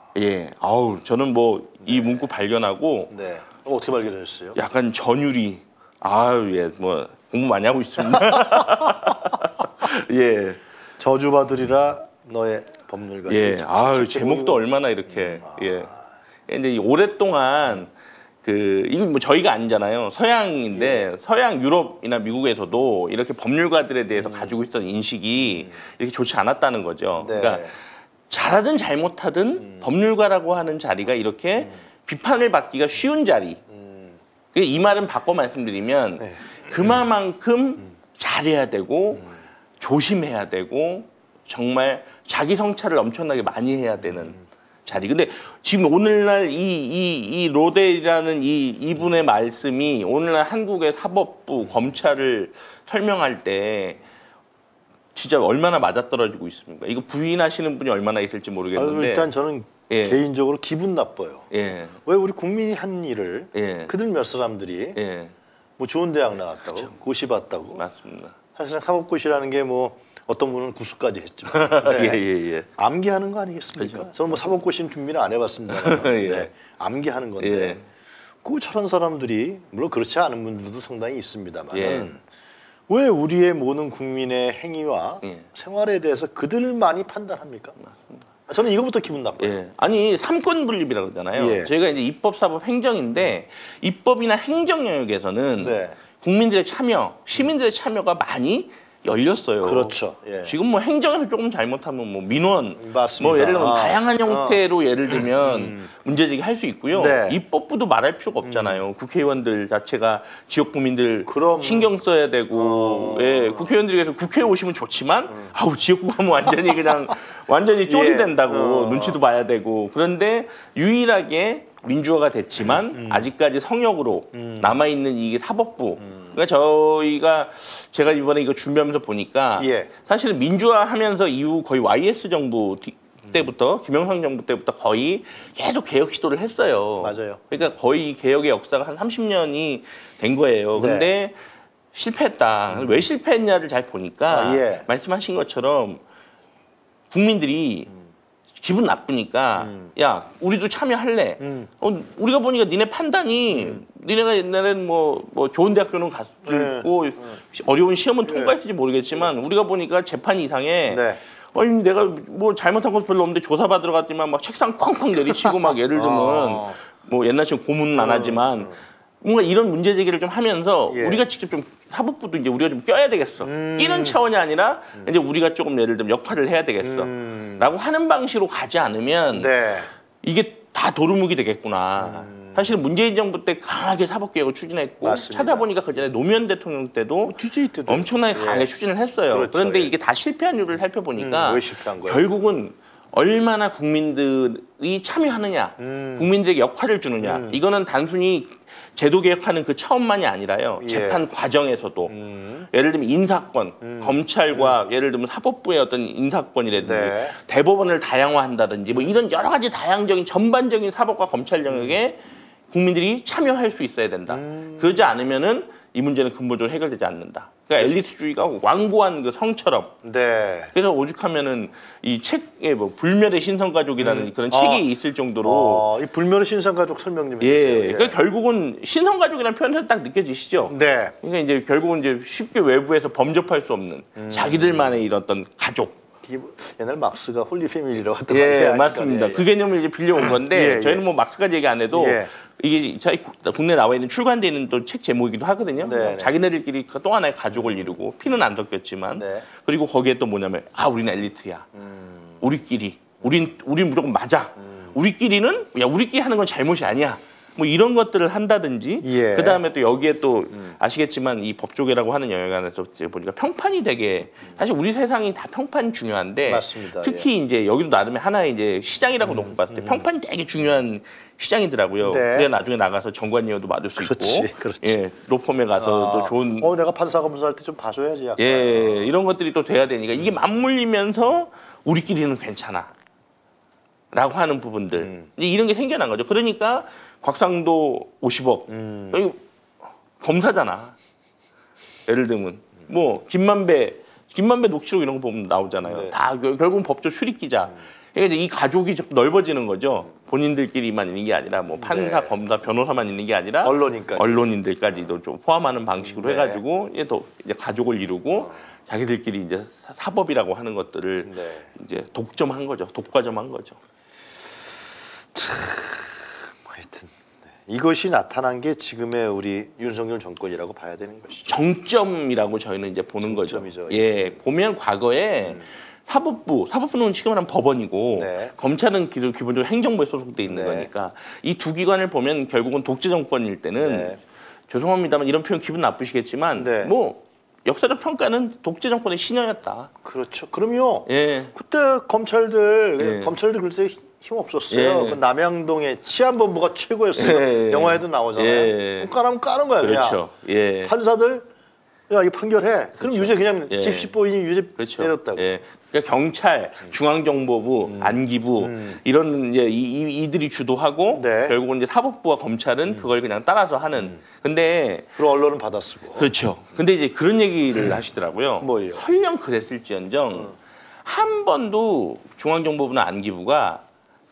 예, 아우 저는 뭐이 문구 발견하고 네. 어, 어떻게 발견하셨어요? 약간 전율이 아유 예, 뭐 공부 많이 하고 있습니다. 예, 저주받으리라 너의 법률가. 예, 책- 아유 책 제목도 얼마나 이렇게 예. 근데 이 오랫동안 그 이건 뭐 저희가 아니잖아요. 서양인데 서양 유럽이나 미국에서도 이렇게 법률가들에 대해서 가지고 있던 인식이 이렇게 좋지 않았다는 거죠. 네. 그러니까 잘하든 잘못하든 법률가라고 하는 자리가 이렇게 비판을 받기가 쉬운 자리. 음, 그이 말은 바꿔 말씀드리면 네. 그만큼 잘해야 되고 조심해야 되고 정말 자기 성찰을 엄청나게 많이 해야 되는 자리. 근데 지금 오늘날 이 이 이 로데이라는 이 이분의 말씀이 오늘날 한국의 사법부 검찰을 설명할 때 진짜 얼마나 맞아떨어지고 있습니까? 이거 부인하시는 분이 얼마나 있을지 아, 모르겠는데. 일단 저는 예. 개인적으로 기분 나빠요. 예. 왜 우리 국민이 한 일을 예. 그들 몇 사람들이 예. 뭐 좋은 대학 나왔다고 고시 봤다고 맞습니다. 사실은 사법고시라는 게 뭐 어떤 분은 구수까지 했지만 예, 네. 예, 예. 암기하는 거 아니겠습니까? 그렇죠. 저는 뭐 사법고시는 준비는 안 해봤습니다. 예. 네. 암기하는 건데 예. 그 저런 사람들이 물론 그렇지 않은 분들도 상당히 있습니다만 예. 왜 우리의 모든 국민의 행위와 예. 생활에 대해서 그들만이 판단합니까? 아, 저는 이거부터 기분 나빠요. 예. 아니 삼권 분립이라고 그러잖아요. 예. 저희가 이제 입법, 사법, 행정인데 입법이나 행정 영역에서는 네. 국민들의 참여, 시민들의 참여가 많이 열렸어요. 그렇죠. 예. 지금 뭐 행정에서 조금 잘못하면 뭐 민원, 맞습니다. 뭐 예를 들면 아. 다양한 형태로 예를 들면 문제제기 할 수 있고요. 네. 음. 입법부도 말할 필요가 없잖아요. 국회의원들 자체가 지역 국민들 그럼. 신경 써야 되고, 어. 예, 국회의원들이 그래서 국회에 오시면 좋지만, 아우 지역구 가면 완전히 그냥 완전히 쫄이 예. 된다고 어. 눈치도 봐야 되고 그런데 유일하게 민주화가 됐지만 음. 아직까지 성역으로 남아 있는 이게 사법부. 음. 그러니까 저희가 제가 이번에 이거 준비하면서 보니까 예. 사실은 민주화하면서 이후 거의 YS 정부 뒤- 때부터 김영삼 정부 때부터 거의 계속 개혁 시도를 했어요. 맞아요. 그러니까 거의 개혁의 역사가 한 30년이 된 거예요. 네. 근데 실패했다. 왜 실패했냐를 잘 보니까 아, 예. 말씀하신 것처럼 국민들이 기분 나쁘니까 야 우리도 참여할래. 음. 어, 우리가 보니까 니네 판단이 니네가 옛날에는 뭐, 뭐 좋은 대학교는 갔고 네. 어려운 시험은 통과했을지 모르겠지만 우리가 보니까 재판이 이상해. 네. 아니 내가 뭐 잘못한 것도 별로 없는데 조사 받으러 갔지만 막 책상 쾅쾅 내리치고 막 예를 들면 아. 뭐 옛날처럼 고문은 안 하지만 뭔가 이런 문제 제기를 좀 하면서 예. 우리가 직접 좀 사법부도 이제 우리가 좀 껴야 되겠어. 음. 끼는 차원이 아니라 이제 우리가 조금 예를 들면 역할을 해야 되겠어. 음. 라고 하는 방식으로 가지 않으면 네. 이게 다 도루묵이 되겠구나. 사실은 문재인 정부 때 강하게 사법개혁을 추진했고 음. 맞습니다. 찾아보니까 그 전에 노무현 대통령 때도 DJ 때도 엄청나게 강하게 예. 추진을 했어요. 그렇죠. 그런데 예. 이게 다 실패한 이유를 살펴보니까 음, 왜 실패한? 결국은 얼마나 국민들이 참여하느냐, 음. 국민들에게 역할을 주느냐. 이거는 단순히 제도 개혁하는 그 차원만이 아니라요. 예. 재판 과정에서도 음. 예를 들면 인사권, 검찰과 예를 들면 사법부의 어떤 인사권이라든지 네. 대법원을 다양화한다든지 뭐 이런 여러 가지 다양적인 전반적인 사법과 검찰 영역에 국민들이 참여할 수 있어야 된다. 음. 그러지 않으면은 이 문제는 근본적으로 해결되지 않는다. 그러니까 엘리트주의가 완고한 그 성처럼 네. 그래서 오죽하면은 이 책에 뭐 불멸의 신성가족이라는 그런 아. 책이 있을 정도로 어, 이 불멸의 신상가족 설명 좀 예, 해주세요. 그러니까 결국은 신성가족이라는 표현에서 딱 느껴지시죠? 네. 그러니까 이제 결국은 이제 쉽게 외부에서 범접할 수 없는 음. 자기들만의 이런 어떤 가족. 이 옛날 막스가 홀리 패밀리라고 하던 예. 맞습니다. 예, 예. 그 개념을 이제 빌려온 건데 예, 예. 저희는 뭐 막스까지 얘기 안 해도 예. 이게 저희 국- 국내 나와 있는 출간돼 있는 또 책 제목이기도 하거든요. 네, 네. 자기네들끼리 그또 하나의 가족을 이루고 피는 안 섞였지만 네. 그리고 거기에 또 뭐냐면 아 우리는 엘리트야. 음. 우리끼리 우린 우린 무조건 맞아. 우리끼리는 야 우리끼리 하는 건 잘못이 아니야. 뭐 이런 것들을 한다든지 예. 음. 그 다음에 또 여기에 또 아시겠지만 이 법조계라고 하는 영역 안에서 이제 보니까 평판이 되게 사실 우리 세상이 다 평판 중요한데 맞습니다. 예. 특히 이제 여기도 나름의 하나의 이제 시장이라고 놓고 봤을 때 평판이 되게 중요한 시장이더라고요. 음. 네. 그래야 나중에 나가서 정관이어도 맡을 수 그렇지, 있고, 그렇지. 예, 로펌에 가서도 아, 좋은 어, 내가 판사 검사할 때 좀 봐줘야지. 약간. 예, 이런 것들이 또 돼야 되니까 이게 맞물리면서 우리끼리는 괜찮아. 라고 하는 부분들. 음. 이제 이런 게 생겨난 거죠. 그러니까 곽상도 50억. 음. 여기 검사잖아. 예를 들면 뭐 김만배 김만배 녹취록 이런 거 보면 나오잖아요. 네. 다 결- 결국은 법조 출입 기자. 그러니까 이제 이 가족이 좀 넓어지는 거죠. 본인들끼리만 있는 게 아니라 뭐 판사, 네. 검사, 변호사만 있는 게 아니라 언론인까지. 언론인들까지도 좀 포함하는 방식으로 네. 해가지고 이제 더 이제 가족을 이루고 자기들끼리 이제 사- 사법이라고 하는 것들을 네. 이제 독점한 거죠. 독과점한 거죠. 네. 이것이 나타난 게 지금의 우리 윤석열 정권이라고 봐야 되는 것이죠. 정점이라고 저희는 이제 보는 거죠. 정점이죠. 예, 보면 과거에 사법부, 사법부는 지금 말하면 법원이고 네. 검찰은 기- 기본적으로 행정부에 소속돼 있는 네. 거니까 이 두 기관을 보면 결국은 독재 정권일 때는 네. 죄송합니다만 이런 표현 기분 나쁘시겠지만 네. 뭐 역사적 평가는 독재 정권의 신여였다. 그렇죠. 그럼요. 예. 그때 검찰들 예. 검찰들 글쎄 힘 없었어요. 예. 그 남양동의 치안본부가 최고였어요. 예. 영화에도 나오잖아요. 예. 까라면 까는 거야 그냥. 그렇죠. 예. 판사들 야 이거 판결해. 그럼 유죄 그냥 예. 집시보이니 유죄 그렇죠. 내렸다고. 예. 그러니까 경찰, 중앙정보부, 안기부 이런 이제 이, 이- 이 들이 주도하고 음. 네. 음. 결국은 이제 사법부와 검찰은 그걸 그냥 따라서 하는. 근데 그리고 언론은 받아쓰고. 그렇죠. 근데 이제 그런 얘기를 하시더라고요. 음. 뭐예요? 음. 설령 그랬을지언정 한 번도 중앙정보부나 안기부가